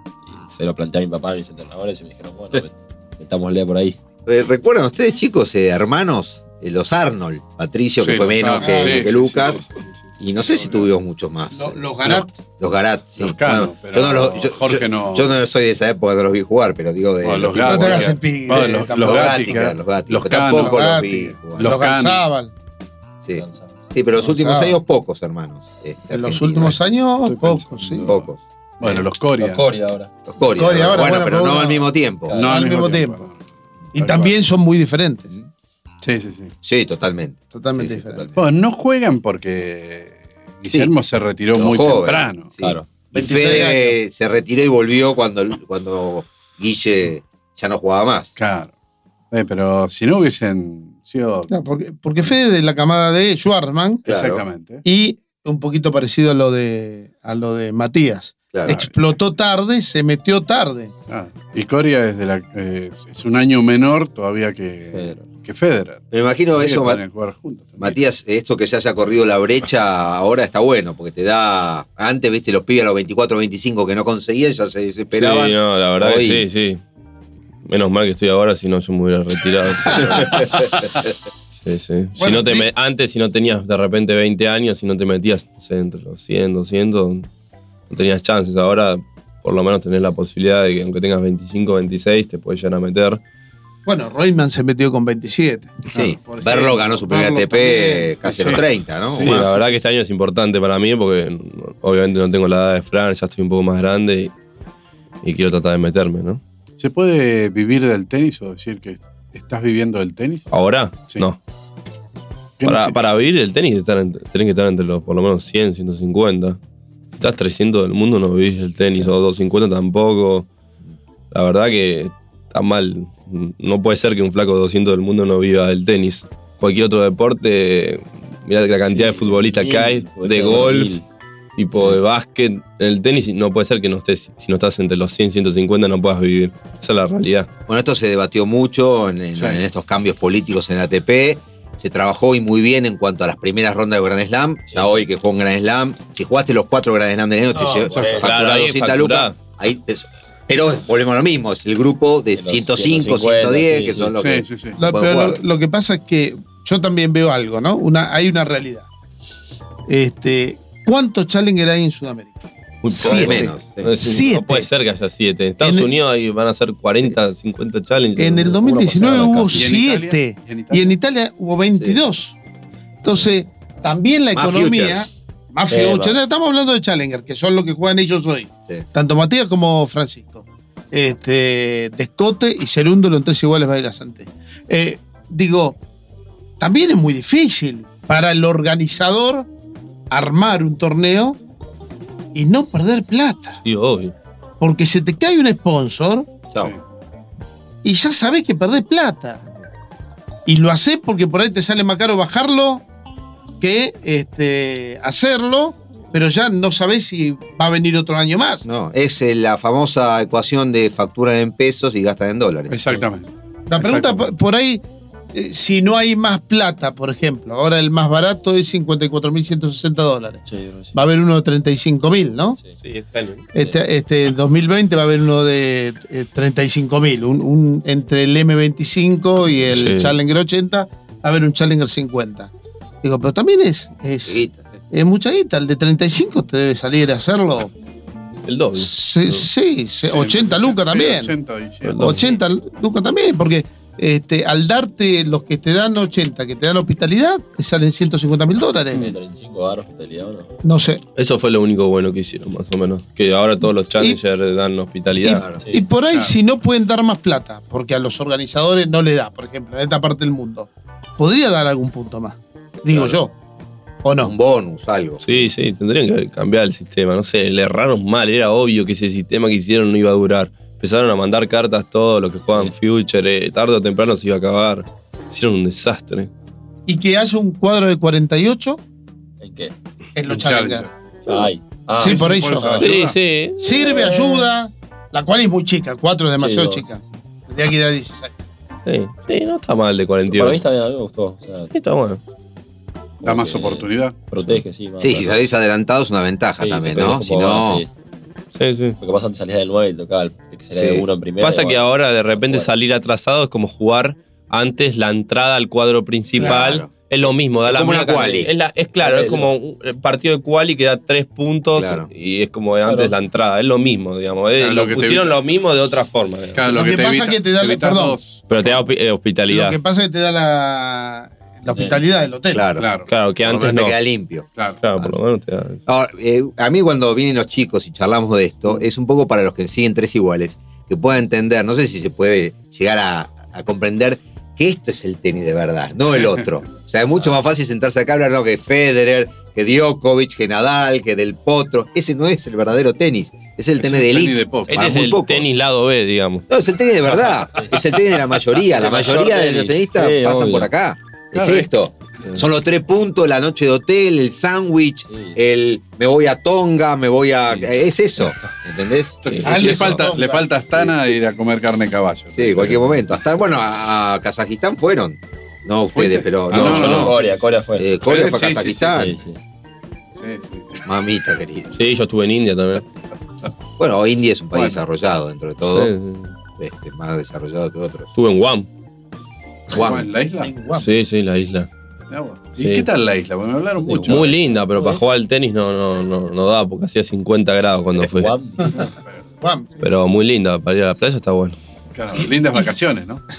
Y se lo planteé a mi papá, a mis entrenadores, y me dijeron, bueno, met- metámosle por ahí. Re- Eh, ¿Recuerdan ustedes, chicos, eh, hermanos? Eh, los Arnold, Patricio, que Sí, fue los menos Arnold, que, sí, que sí, Lucas. sí, sí, sí, sí. Y no sé si tuvimos muchos más. Lo- Los Garat, Los Garat, sí. Los Cano, Bueno, pero yo, no los, yo, Jorge yo- no. yo no soy de esa época que los vi jugar, pero digo de. Bueno, los tipos no te Gatica. hagas que- el pibe. Bueno, los- tampoco. Los Gatica, Gatica, los Gatica, los pero Cano, tampoco los los vi Gatica, jugar. los Los Cano. Garzábal. Sí. Sí, pero los Los últimos Gatica. años pocos, hermanos. este, En los Argentina. últimos años, Estoy pocos, sí. pensando. Pocos. Bueno, los Los Coria. Coria ahora. Los Coria. Coria ¿no? ahora, bueno, bueno, pero pero no ahora- al mismo tiempo. No al Al mismo mismo tiempo. Y también son muy diferentes. Sí, sí, sí. Sí, totalmente. Totalmente Sí, sí, diferentes. Bueno, no juegan porque Guillermo se retiró Los muy jóvenes, temprano. sí. Claro. Y 26 Fede se retiró y volvió cuando, cuando Guille ya no jugaba más. Claro. Eh, pero si no hubiesen sido. No, porque, porque Fede de la camada de Schwarman claro. Exactamente. y un poquito parecido a lo de, a lo de Matías. Claro. Explotó tarde, se metió tarde. Ah, y Coria es, de la, eh, es un año menor todavía que Federer. que Federer. Me imagino Sí, eso, que Ma- pueden jugar juntos también. Matías, esto que se haya corrido la brecha ahora está bueno, porque te da. Antes, viste, los pibes a los 24, 25 que no conseguían, ya se desesperaban. Sí, no, la verdad Hoy- que sí, sí. Menos mal que estoy ahora, si no yo me hubiera retirado. sí, sí. si Bueno, no te sí. me- antes, si no tenías de repente 20 años, si no te metías no sé, entre los 100, 200, no tenías chances. Ahora, por lo menos, tenés la posibilidad de que aunque tengas 25, 26, te puedes llegar a meter. Bueno, Reutemann se metió con 27. Sí, Claro, Ah, por ejemplo. Berlo ganó su primer Berlo ATP también. casi a los 30, ¿no? Sí, Más. la verdad que este año es importante para mí porque obviamente no tengo la edad de Fran, ya estoy un poco más grande y, y quiero tratar de meterme, ¿no? ¿Se puede vivir del tenis o decir que estás viviendo del tenis? Ahora, Sí. no. ¿Qué Para, neces- para vivir el tenis estar en- tenés que estar entre los por lo menos 100, 150. Si estás 300 del mundo no vivís el tenis, o 250 tampoco. La verdad que está mal. No puede ser que un flaco de 200 del mundo no viva del tenis. Cualquier otro deporte, mirá la cantidad de Sí, futbolistas que mil, hay, de futbolistas, golf, mil. tipo de básquet. En el tenis no puede ser que no estés, si no estás entre los 100, 150 no puedas vivir. Esa es la realidad. Bueno, esto se debatió mucho en, en- Sí. en estos cambios políticos en ATP. Se trabajó y muy bien en cuanto a las primeras rondas de Grand Slam. Ya hoy que jugó un Grand Slam, si jugaste los cuatro Grand Slam de año, te No, llevas bueno, facturado claro, ahí 200 facturá. lucas. Ahí te- pero volvemos a lo mismo, es el grupo de los 150, 105, 110, sí, que sí. son los Sí, que... sí, sí. Lo, pero Buen lo, jugador. lo que pasa es que yo también veo algo, ¿no? Una, hay una realidad. Este, ¿Cuántos Challenger hay en Sudamérica? Muy Siete. poco. Menos, sí. No, es- Siete. no puede ser que haya siete. En Estados En el- Unidos ahí van a ser 40, 50 challenges. En el Una 2019 pasada hubo casi. ¿Y en Italia? 7 ¿Y en Italia? y en Italia hubo 22. Entonces, también la Más economía, futures. más Sí, futures, más. estamos hablando de Challenger, que son los que juegan ellos hoy, Sí. tanto Matías como Francisco. Este, Descote y Cerúndolo en tres iguales va a ir a Santé. Eh, digo, también es muy difícil para el organizador armar un torneo y no perder plata, Sí, obvio. porque se te cae un sponsor Chao. Sí. y ya sabés que perdés plata. Y lo hacés porque por ahí te sale más caro bajarlo que este, hacerlo, pero ya no sabés si va a venir otro año más. No, es eh, la famosa ecuación de facturan en pesos y gastan en dólares. Exactamente. La pregunta Exacto. po- por ahí, eh, si no hay más plata, por ejemplo, ahora el más barato es 54.160 dólares. Sí, yo creo que sí. Va a haber uno de 35.000, ¿no? Sí. Sí, está bien. Este, este 2020 va a haber uno de eh, 35.000, un, un- entre el M25 y el Sí. Challenger 80, va a haber un Challenger 50. Digo, pero también es, es, Chiquita, sí. es mucha guita, el de 35 te debe salir a hacerlo. El doble. Sí, sí, sí, 80 lucas Sí, también. 80 y 100. 80 lucas también, porque este, al darte los que te dan 80, que te dan hospitalidad, te salen 150 mil dólares. 35 baros hospitalidad, ¿o no? No sé. Eso fue lo único bueno que hicieron, más o menos. Que ahora todos los challengers dan hospitalidad. Y por ahí, si no pueden dar más plata, porque a los organizadores no le da, por ejemplo, en esta parte del mundo, podría dar algún punto más. Digo yo. ¿O no? Un bonus, algo. Sí, sí, tendrían que cambiar el sistema. No sé, le erraron mal. Era obvio que ese sistema que hicieron no iba a durar. Empezaron a mandar cartas todos los que juegan Future. eh, tarde o temprano se iba a acabar. Hicieron un desastre. Y que haya un cuadro de 48 ¿El qué? en los Un challenger. Challenger. Ay. Ah, Sí, por ahí por yo. eso. Sí, sí. Sirve, ayuda, la cual es muy chica, 4 es demasiado Sí, dos. chica. Tendría que ir a 16. Sí, sí, no está mal de Para mí 48. está bien, a mí me gustó. O sea, Sí, Está bueno. Da más que oportunidad. Protege, sí. más, Sí, más, si más. salís adelantado es una ventaja Sí, también, pero ¿no? es Si como, no. sí. Sí, sí. Lo que pasa es que salías del 9 y tocaba el que sería Sí. de uno en primera. Pasa y que bueno, ahora de repente fuera. salir atrasado es como jugar antes la entrada al cuadro principal. Claro. Es lo mismo, da Es la como una misma cantidad. quali. Es, la- es claro, es Eso. como un partido de quali que da tres puntos Claro. y es como de antes Claro. la entrada. Es lo mismo, digamos. Es- Claro, lo lo que te pusieron evita. lo mismo de otra forma. digamos. Claro, Lo que pasa evita- que te da- evitas perdón. dos. Pero te da hopi- eh, hospitalidad. Lo que pasa es que te da la, la hospitalidad del hotel. Claro. Claro, claro. claro, que Por lo antes menos no. te queda limpio. Claro, por lo menos te da. Ahora, eh, a mí cuando vienen los chicos y charlamos de esto, es un poco para los que siguen tres iguales, que puedan entender, no sé si se puede llegar a, a comprender que esto es el tenis de verdad, no el otro. O sea, es mucho más fácil sentarse acá a hablar ¿no? que Federer, que Djokovic, que Nadal, que Del Potro. Ese no es el verdadero tenis, es el Es tenis un de tenis elite. de pocos. Este para es muy el pocos. tenis lado B, digamos. No, es el tenis de verdad. Es el tenis de la mayoría. La El mayor mayoría de los tenis. tenistas Sí, pasan obvio. por acá. Claro, es es- esto. Son los tres puntos, la noche de hotel, el sándwich, Sí. el me voy a Tonga, me voy a. Es eso. ¿Entendés? Ah, Es le, eso. falta, le falta Astana ir a comer carne de caballo. Sí, en cualquier momento. Hasta, bueno, a, a Kazajistán fueron. No ustedes, ¿Fuiste? pero. Ah, no, no, yo no. no. Corea, Corea fue. Eh, Corea fue a Sí, sí, Kazajistán. Sí, sí. Sí, sí. Mamita querida. Sí, yo estuve en India también. Bueno, India es un país Bueno. desarrollado dentro de todo. Sí, sí. Este, más desarrollado que otros. Estuve en Guam. Guam. ¿En la isla? Guam. Sí, sí, la isla. Mirá vos. ¿Y Sí. qué tal la isla? Porque me hablaron mucho. Muy linda, pero ¿Cómo para es? jugar al tenis no, no, no, no da, porque hacía 50 grados cuando fui. Guam. Guam. Pero muy linda, para ir a la playa está bueno. Claro, lindas vacaciones, ¿no?